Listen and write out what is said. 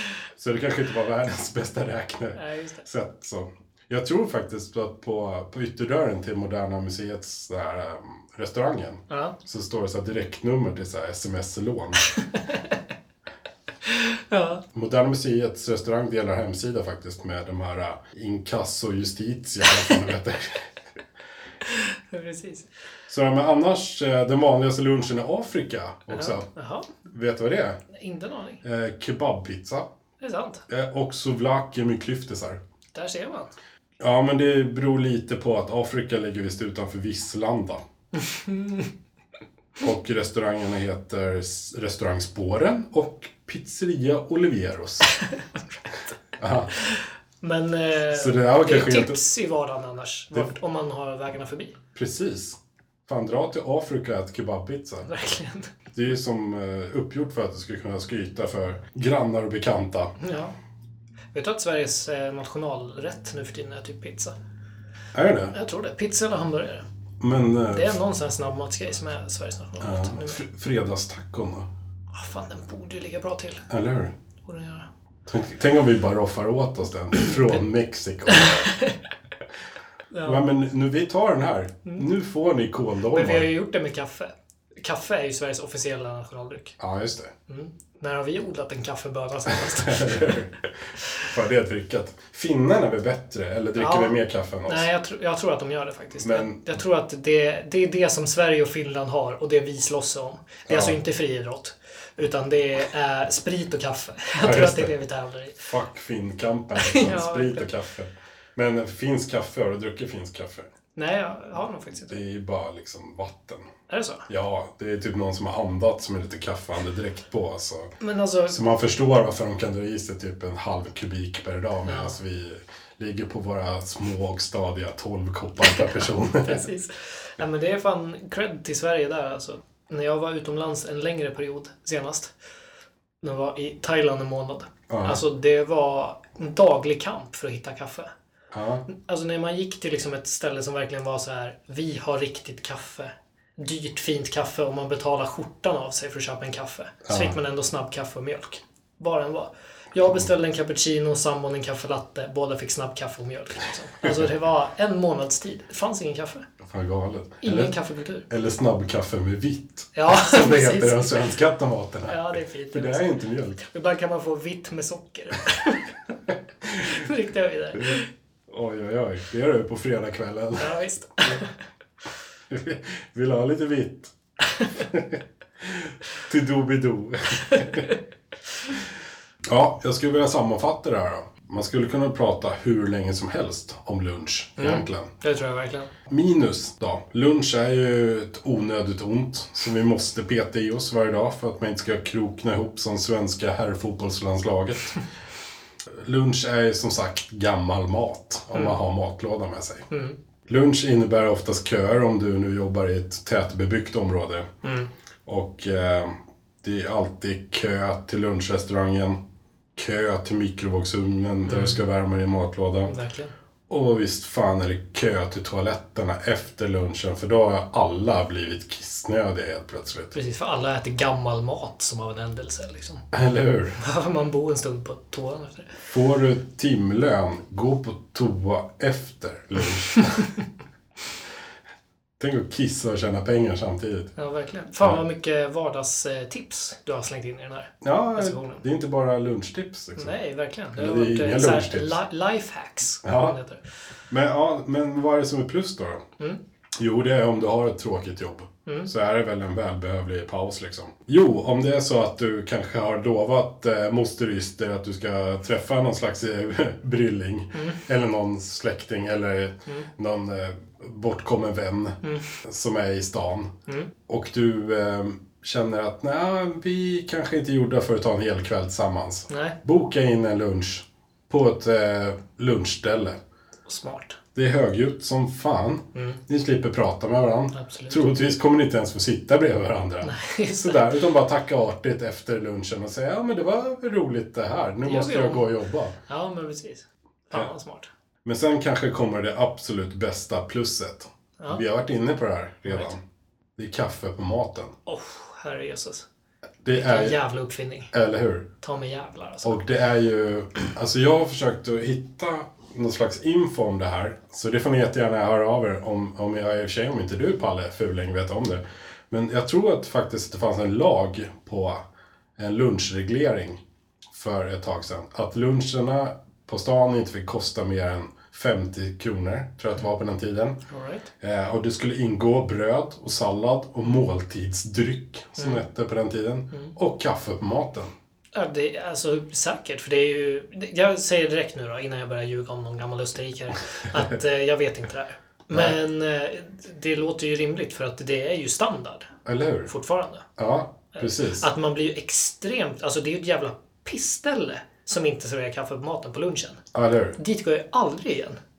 Så det kanske inte var världens bästa räkne. Nej, just det. Sätt, så. Jag tror faktiskt att på, på ytterdörren till Moderna Museets så här, eh, restaurangen Ja. så står det så här direktnummer till så här sms-lån. ja. Moderna Museets restaurang delar hemsida faktiskt med de här eh, Inkasso Justitia, vad fan det heter. Precis. Så ja, men annars, eh, den vanligaste lunchen i Afrika också. Jaha. Vet du vad det är? Inte en aning. Eh, kebabpizza. Det är sant. Eh, och souvlaki med klyftisar. Där ser man. Ja, men det beror lite på att Afrika ligger visst utanför Visslanda. och restaurangerna heter S- Restaurang Spåren och Pizzeria Olivieros. Aha, Men eh, Så det här var det är kanske inte- tips i vardagen annars. Vart, om man har vägarna förbi. precis. Fan, dra till Afrika och ät kebabpizza. Verkligen. Det är ju som eh, uppgjort för att du ska kunna skryta för grannar och bekanta. Ja. Vet du att Sveriges eh, nationalrätt nu för tiden är typ pizza? Är det det? Jag tror det. Pizza eller hamburgare. Men eh, Det är någon sån här snabbmatsgrej som är Sveriges nationalrätt. ja, numera. fr- fredagstacon då? Ah, fan, den borde ju ligga bra till. Eller hur? Borde den göra. Tänk, tänk om vi bara roffar åt oss den från Mexiko. Ja. Ja, men nu, vi tar den här. Nu får ni Mm. Men vi har ju kåldolmar. gjort det med kaffe. Kaffe är ju Sveriges officiella nationaldryck. Mm. Ja, just det. När har vi odlat en kaffeböna senast? För det är drickat. Finnarna är väl bättre, eller dricker Ja. vi mer kaffe än oss? Nej, jag, tr- jag tror att de gör det faktiskt. Men- Jag, jag tror att det, det är det som Sverige och Finland har och det vi slåss om. Det är Ja. alltså inte friidrott. Utan det är eh, sprit och kaffe. Ja, Jag tror just att det är det. det vi tävlar i. Fuck finnkampen. liksom. Ja, Sprit och kaffe. Men finsk kaffe, har du druckit finsk kaffe? Nej, jag har nog faktiskt Det inte. är ju bara liksom vatten. Är det så? Ja, det är typ någon som har andats med lite kaffeandedräkt på. Alltså. Men alltså, Så man förstår varför de kan dra i sig typ en halv kubik per dag medan vi ligger på våra små och stadiga 12 koppar per person. precis. Nej, men det är fan cred till Sverige där alltså. När jag var utomlands en längre period senast. När jag var i Thailand en månad. Ja. Alltså det var en daglig kamp för att hitta kaffe. ja. Alltså när man gick till liksom ett ställe som verkligen var så här. Vi har riktigt kaffe. Dyrt fint kaffe och man betalar skjortan av sig för att köpa en kaffe. Så fick man ändå snabb kaffe och mjölk. Bara en var. Jag beställde en cappuccino, sambon en kaffelatte. Båda fick snabb kaffe och mjölk. Liksom. Alltså det var en månads tid. Det fanns ingen kaffe. Fan galet. Ingen Eller, kaffekultur. eller snabbkaffe med vitt. Ja, Som det heter i precis. de svenska tomaterna. Ja, det är fint. För det är ju inte mjölk. Ibland kan man få vitt med socker. Nu riktar jag vidare. Oj, oj, oj. Det gör du på fredagskvällen. Ja, visst. Vill du ha lite vitt? Till Doobidoo. ja, jag skulle vilja sammanfatta det här då. Man skulle kunna prata hur länge som helst om lunch Mm. egentligen. Det tror jag verkligen. Minus då. Lunch är ju ett onödigt ont som vi måste peta i oss varje dag för att man inte ska krokna ihop som svenska herrfotbollslandslaget. Lunch är ju som sagt gammal mat om man har matlåda med sig. Mm. Lunch innebär oftast köer om du nu jobbar i ett tätbebyggt område. Mm. Och eh, det är alltid kö till lunchrestaurangen, kö till mikrovågsugnen där du ska värma din matlåda. Verkligen. Och visst fan är det kö till toaletterna efter lunchen för då har alla blivit kissnödiga helt plötsligt. Precis, för alla äter gammal mat som av en händelse. Liksom. Eller hur? Behöver man bo en stund på toan efter det? Får du timlön, gå på toa efter lunch. Tänk att kissa och tjäna pengar samtidigt. Ja, verkligen. Fan vad mycket vardagstips du har slängt in i den här. Ja, Recensionen. det är inte bara lunchtips. Liksom. Nej, verkligen. Det har Men det är varit inga eh, så här, lunchtips. li- lifehacks. Ja. vad det heter. Men, ja, men vad är det som är plus då? Jo, det är om du har ett tråkigt jobb. Så är det väl en välbehövlig paus liksom. Jo, om det är så att du kanske har lovat eh, moster Yster att du ska träffa någon slags eh, brylling. Eller någon släkting eller någon eh, bortkommen vän som är i stan. Och du eh, känner att nej, vi kanske inte är gjorda för att ta en hel kväll tillsammans. Nej, Boka in en lunch på ett eh, lunchställe. smart. Det är högljutt som fan. Ni slipper prata med varandra. Absolut. Troligtvis kommer ni inte ens få sitta bredvid varandra. Sådär, utan bara tacka artigt efter lunchen och säga ja men det var roligt det här, nu måste vi jag om." gå och jobba. Ja, men precis. Fan vad smart. Men sen kanske kommer det absolut bästa plusset. Vi har varit inne på det här redan. Det är kaffe på maten. Åh, herre jösses. Det Vilken är, jävla uppfinning. eller hur? Ta mig jävlar alltså. Och det är ju, alltså jag har försökt att hitta någon slags info om det här. Så det får ni jättegärna höra av er om, om jag i och för sig, om inte du Palle Fuling vet om det. Men jag tror att faktiskt det fanns en lag på en lunchreglering för ett tag sedan. Att luncherna på stan inte fick kosta mer än 50 kronor, tror jag att det var på den tiden. All right. Eh, och det skulle ingå bröd och sallad och måltidsdryck, som det hette på den tiden. Och kaffe på maten. Ja, det, är- alltså säkert, för det är ju... det- Jag säger direkt nu då, innan jag börjar ljuga om någon gammal österrikare, att eh, jag vet inte det här. Men eh, det låter ju rimligt för att det är ju standard Eller hur? fortfarande. Ja, precis. Att man blir ju extremt... Alltså det är ju ett jävla pissställe som inte serverar kaffe på maten på lunchen. Ja, eller hur? Dit går jag aldrig igen.